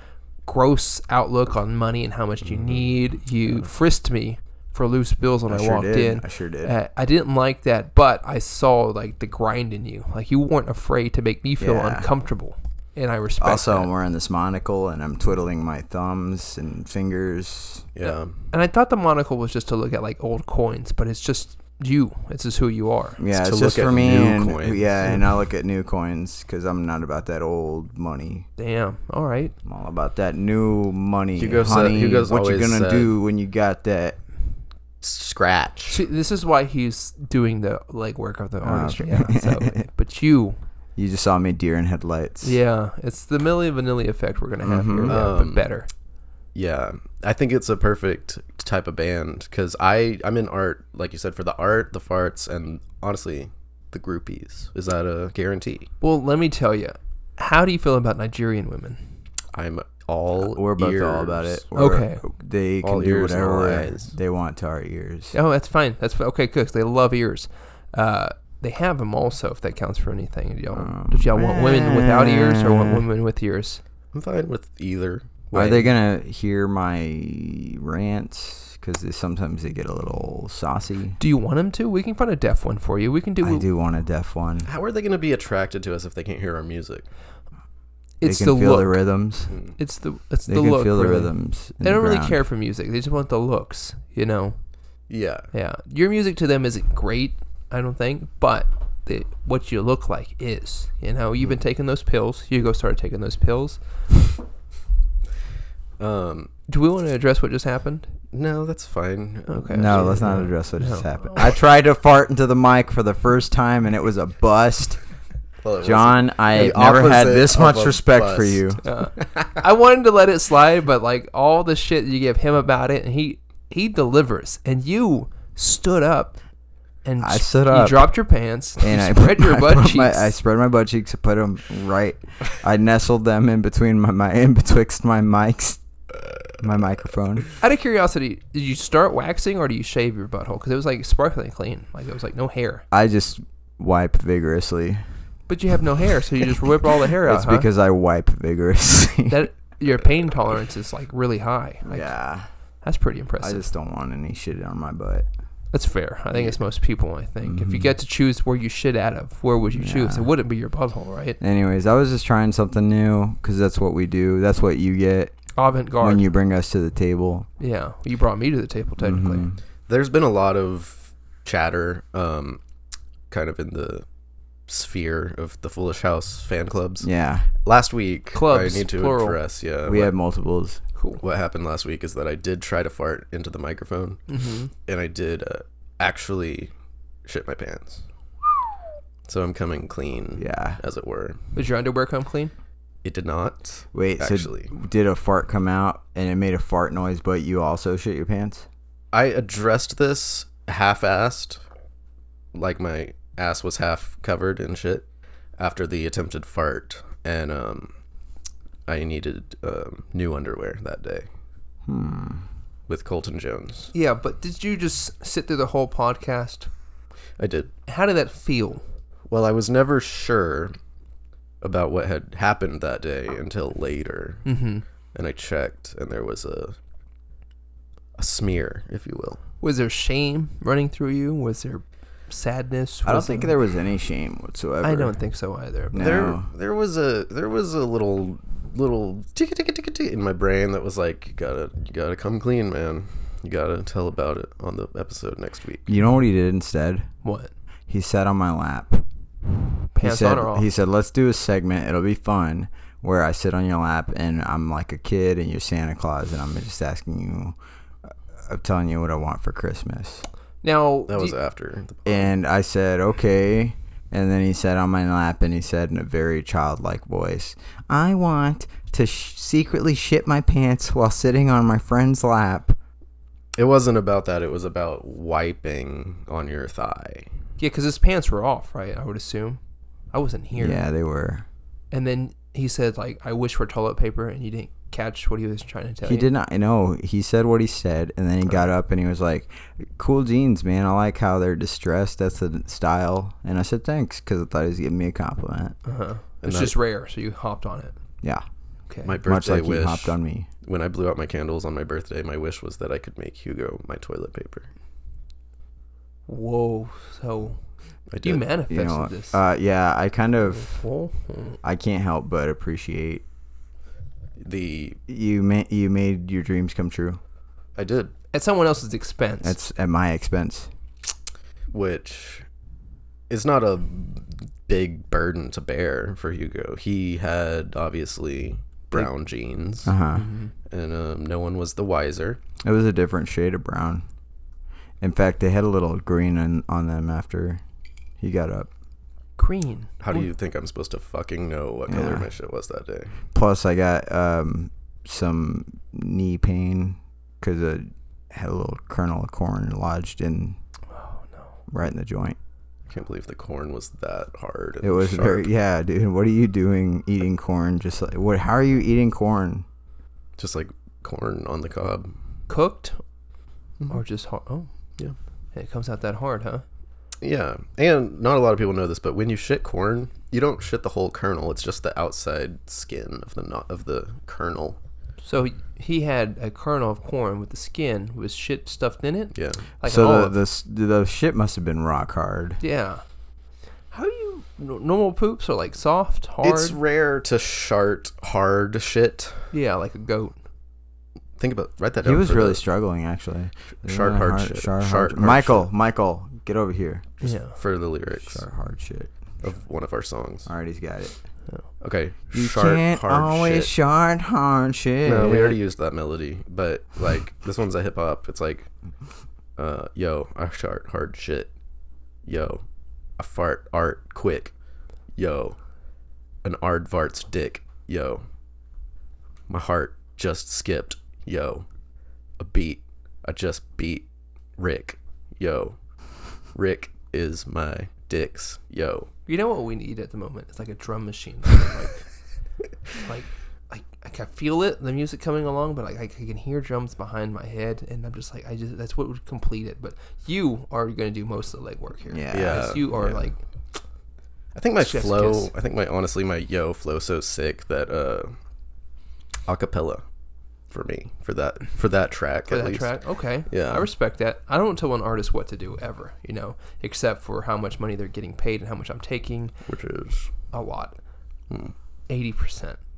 gross outlook on money and how much you need. You frisked me for loose bills when Mm-hmm. I I, sure walked did. in. I sure did. Uh, I didn't like that, but I saw like the grind in you. Like you weren't afraid to make me feel Yeah. uncomfortable, and I respect. Also, that. I'm wearing this monocle and I'm twiddling my thumbs and fingers. Yeah. and I thought the monocle was just to look at like old coins, but it's just you. It's just who you are. Yeah, it's, to just look at for me. new and, coins. Yeah, and I look at new coins because I'm not about that old money. Damn. All right. I'm all about that new money. Hugo said- honey, Hugo's what you always gonna said- do when you got that? Scratch. See, this is why he's doing the legwork of the artistry. Oh, okay. Yeah, so, but you, You just saw me deer in headlights. Yeah, it's the Milli Vanilli effect we're gonna have Mm-hmm. here, yeah, Um, but better. Yeah, I think it's a perfect type of band because I I'm in art, like you said, for the art, the farts, and honestly, the groupies. Is that a guarantee? Well, let me tell you, how do you feel about Nigerian women? I'm all. We're both all about ears. it. We're- Okay. They can All do ears and all whatever eyes. they want to our ears. Oh, that's fine. That's fi- okay. Cooks, they love ears. Uh, they have them also, if that counts for anything. Did y'all, Oh, did y'all want women without ears or want women with ears? I'm fine with either. Are way. they gonna hear my rants? Because sometimes they get a little saucy. Do you want them to? We can find a deaf one for you. We can do. I do want a deaf one. How are they going to be attracted to us if they can't hear our music? It's they can the feel look. the rhythms. It's the it's They the can look. feel the really. rhythms. in They the don't really ground. care for music. They just want the looks. You know. Yeah, Yeah, your music to them isn't great, I don't think, but the, what you look like is. You know, you've been Hmm. taking those pills. Hugo started taking those pills. Um, Do we want to address what just happened? no, that's fine. Okay. No, let's not address what just happened. I tried to fart into the mic for the first time, and it was a bust. Well, it wasn't. John, I The have never had opposite this of much a respect for bust. you. Uh, I wanted to let it slide, but like all the shit you give him about it, and he he delivers, and you stood up, and I s- stood You up. dropped your pants And you I spread your I butt put cheeks. my- I spread my butt cheeks. I put them right. I nestled them in between my, my in betwixt my mics, my microphone. Out of curiosity, did you start waxing or do you shave your butthole? Because it was like sparkling clean, like it was like no hair. I just wipe vigorously. But you have no hair, so you just whip all the hair out. it's huh? because I wipe vigorously. that your pain tolerance is like really high. Like, yeah, that's pretty I impressive. just don't want any shit on my butt. that's fair. I think it's most people. I think if you get to choose where you shit out of, where would you choose? It wouldn't be your butthole, right? Anyways, I was just trying something new because that's what we do. That's what you get Avant when garde. you bring us to the table. Mm-hmm. yeah, you brought me to the table technically. There's been a lot of chatter, um, kind of in the sphere of the Foolish House fan clubs. Yeah, last week Clubs, I need to plural. address Uh, yeah we what, had multiples. Cool. what happened last week is that I did try to fart into the microphone Mm-hmm. and I did uh, actually shit my pants so I'm coming clean Yeah. as it were Did your underwear come clean? it did not Wait, actually so did a fart come out and it made a fart noise, but you also shit your pants? I addressed this half-assed like my ass was half covered in shit after the attempted fart and um I needed um, new underwear that day Hmm. with Colton Jones Yeah, but did you just sit through the whole podcast? I did How did that feel? Well, I was never sure about what had happened that day until later. Mm-hmm. and I checked, and there was a a smear, if you will. Was there shame running through you? Was there sadness? I don't Was think there- there was any shame whatsoever. I don't think so either. but- No. There, there was a there was a little little tick tick tick tick in my brain that was like, you gotta you gotta come clean, man. You gotta tell about it on the episode next week. You know what he did instead? What? He sat on my lap. He Pants said, on or off? he said, let's do a segment. It'll be fun where I sit on your lap and I'm like a kid and you're Santa Claus and I'm just asking you, I'm telling you what I want for Christmas. Now, That do was you- after. The, And I said, okay. And then he sat on my lap and he said in a very childlike voice, I want to sh- secretly shit my pants while sitting on my friend's lap. it wasn't about that. It was about wiping on your thigh. yeah, because his pants were off, right? I would assume. I wasn't here. Yeah, they were. And then he said, like, I wish for toilet paper, and you didn't catch what he was trying to tell He you. did not. No, he said what he said, and then he got up and he was like, "Cool jeans, man. I like how they're distressed. That's the style." And I said thanks because I thought he was giving me a compliment. Uh-huh. And It's that- just rare, so you hopped on it. Yeah, Okay. My much birthday like wish. he hopped on me. When I blew out my candles on my birthday, my wish was that I could make Hugo my toilet paper. Whoa. So I did. you manifested You know, this. uh, yeah, I kind of, Well, I can't help but appreciate the you. Ma- you made your dreams come true. I did, at someone else's expense. That's at my expense. which is not a big burden to bear for Hugo. He had obviously brown jeans, Uh huh. Mm-hmm. and um, no one was the wiser. It was a different shade of brown. In fact, they had a little green on, on them after he got up. green. How do you think I'm supposed to fucking know what color Hmm. Yeah. my shit was that day? Plus, I got um, some knee pain because I had a little kernel of corn lodged in Oh, right in the joint. I can't believe the corn was that hard. and It was sharp. very yeah, dude. What are you doing eating corn? Just like what? How are you eating corn? just like corn on the cob. Cooked, Mm-hmm. or just hard? Oh, Yeah. it comes out that hard, huh? Yeah, and not a lot of people know this, but when you shit corn, you don't shit the whole kernel. It's just the outside skin of the not of the kernel. So he- he had a kernel of corn with the skin with shit stuffed in it, Yeah, like an so the, olive. the s- the shit must have been rock hard. yeah. How do you no- normal poops are like soft, hard? it's rare to shart hard shit. yeah, like a goat. Think about write that down. He was for really the- struggling actually. Shard hard shit. Shard Shard hard. hard Michael, Michael, get over here. Yeah. for the lyrics Shard hard shit. of one of our songs. All right, he's got it. Okay, You shart can't hard always shit. shard hard shit. No, we already used that melody, but like this one's a hip hop. It's like, uh, yo, I shart hard shit. Yo, I fart art quick. Yo, an aardvart's dick. Yo, my heart just skipped. Yo, a beat. I just beat Rick. Yo, Rick is my dicks. Yo, You know what we need at the moment? It's like a drum machine. like, like, like, like I feel it, the music coming along, but like I, can hear drums behind my head, and I'm just like, I just that's what would complete it. But you are going to do most of the legwork here. Yeah. Yeah. Because you are yeah. like, I think my Chef's flow. kiss. I think my honestly my yo flow so sick that uh, acapella for me for that for that track for at that least. track. Okay. Yeah. I respect that. I don't tell an artist what to do ever, you know, except for how much money they're getting paid and how much I'm taking. which is A lot. Hmm. 80%.